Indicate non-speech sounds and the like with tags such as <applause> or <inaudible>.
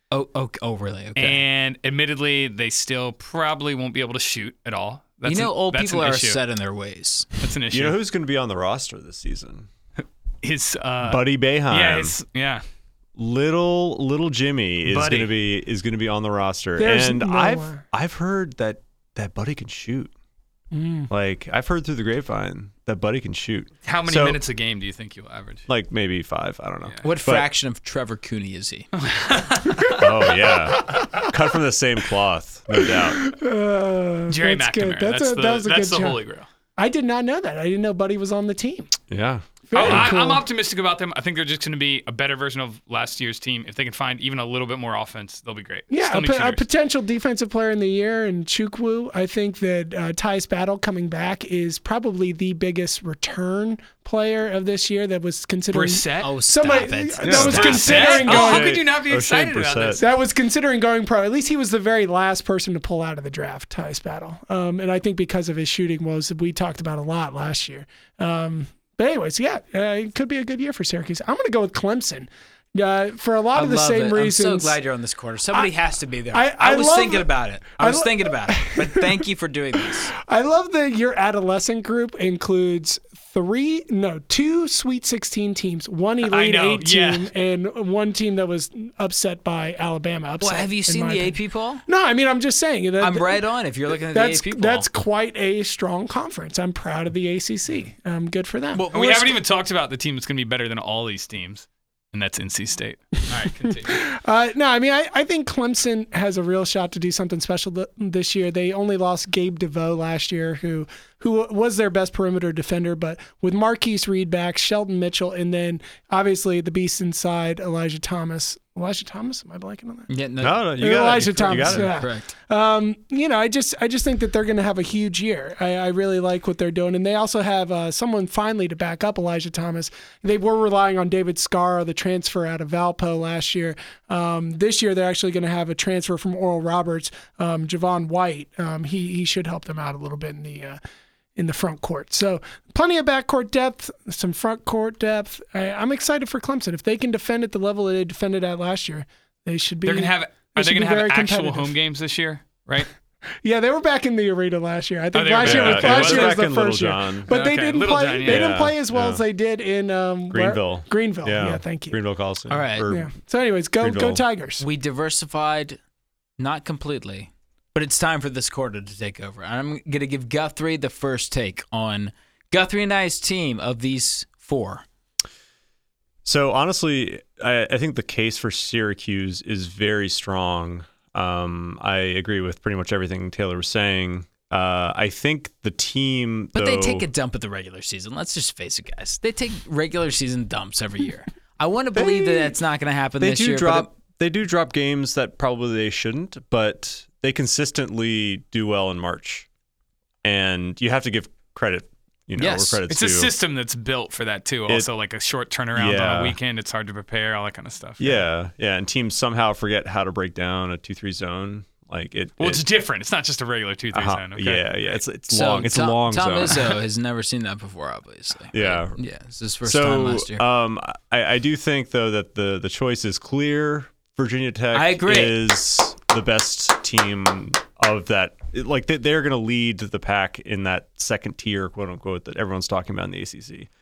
oh, oh, oh, really? Okay. And admittedly, they still probably won't be able to shoot at all. That's you know, an, old that's people an are issue. set in their ways. That's an issue. You know who's going to be on the roster this season? his uh, Buddy Bayheim. um, yeah, his, yeah. little little Jimmy is Buddy. going to be is going to be on the roster. There's and no I've way. I've heard that that Buddy can shoot. Mm. Like I've heard through the grapevine that Buddy can shoot. How many So- minutes a game do you think you'll average? Like maybe five. I don't know. What But- fraction of Trevor Cooney <laughs> is he? Oh yeah, cut from the same cloth, no doubt. Uh, Jerry that's McNamara. Good. That's, a, the, that was a that's good the job. holy grail. I did not know that. I didn't know Buddy was on the team. Yeah, Oh, Very I, cool. I'm optimistic about them. I think they're just going to be a better version of last year's team. If they can find even a little bit more offense, they'll be great. Yeah, Still a, need po- a shooters. potential defensive player in the year and Chukwu. I think that uh, Tyus Battle coming back is probably the biggest return player of this year that was considering Brissett. Oh, stop somebody it. that Yeah. was Stop considering Oh, going how could you not be O'Shea excited about Brissett. this? that was considering going pro. At least he was the very last person to pull out of the draft, Tyus Battle. Um, and I think because of his shooting woes that we talked about a lot last year. Um, but anyways, yeah, uh, it could be a good year for Syracuse. I'm going to go with Clemson uh, for a lot I of the love same it. reasons. I'm so glad you're on this corner. Somebody has to be there. I- I, I was love- thinking about it. I, I was lo- thinking about it. <laughs> But thank you for doing this. I love that your adolescent group includes three, no, two Sweet 16 teams, one I Elite know, Eight yeah. team, and one team that was upset by Alabama. Upset, Well, have you in seen my the opinion. AP poll? No, I mean, I'm just saying. That, I'm right on. If you're looking at That's the AP poll, that's quite a strong conference. I'm proud of the ACC. Um, good for them. And we haven't even talked about the team that's going to be better than all these teams, and that's NC State. All right, continue. Uh, no, I mean, I, I think Clemson has a real shot to do something special th- this year. They only lost Gabe DeVoe last year, who who was their best perimeter defender, but with Marquise Reed back, Sheldon Mitchell, and then obviously the beast inside, Elijah Thomas. Elijah Thomas? Am I blanking on that? yeah, no, no, no, you got Uh, Elijah it. You Thomas. got it. yeah. correct. Um, you know, I just I just think that they're going to have a huge year. I, I really like what they're doing, and they also have uh, someone finally to back up Elijah Thomas. They were relying on David Scarra, the transfer out of Valpo last year. Um, this year, they're actually going to have a transfer from Oral Roberts, um, Javon White. Um, he he should help them out a little bit in the. Uh, in the front court. So plenty of backcourt depth, some front court depth. I, I'm excited for Clemson. If they can defend at the level that they defended at last year, they should be They're gonna have. Are should be they gonna have very actual competitive. home games this year? <laughs> Right? Yeah, they were back in the arena last year. I Oh, think they were last back. year was, Yeah, last it was year was back the in Little first year, John. but they Okay, didn't Little play. John, They didn't yeah. play as well Yeah. as they did in um, where- Greenville. Greenville. Yeah. thank you. Greenville Carlson. All right. Or- Yeah. So, anyways, go go Greenville. Tigers. We diversified, not completely, but it's time for this quarter to take over. I'm gonna give Guthrie the first take on Guthrie and I's team of these four. So honestly, I, I think the case for Syracuse is very strong. Um, I agree with pretty much everything Taylor was saying. Uh, I think the team, But they though- take a dump at the regular season. Let's just face it, guys. They take regular season dumps every year. I want to believe that that's not going to happen They this do year. but drop. they do drop games that probably they shouldn't, but they consistently do well in March, and you have to give credit. You know, Yes. where credit's It's due. a system that's built for that too. Also, like a short turnaround on Yeah. a weekend. It's hard to prepare. All that kind of stuff. Yeah, yeah, and teams somehow forget how to break down a two-three zone. Like it. Well, it- it's different. It's not just a regular two three uh-huh. zone. Okay? Yeah, yeah. It's it's So long. It's Tom, a long Tom zone. <laughs> Izzo has never seen that before, obviously. Yeah. Yeah, it's his first time so last year. um, I, I do think though that the the choice is clear. Virginia Tech I agree. is the best team of that. Like they, they're going to lead the pack in that second tier, quote unquote, that everyone's talking about in the ACC.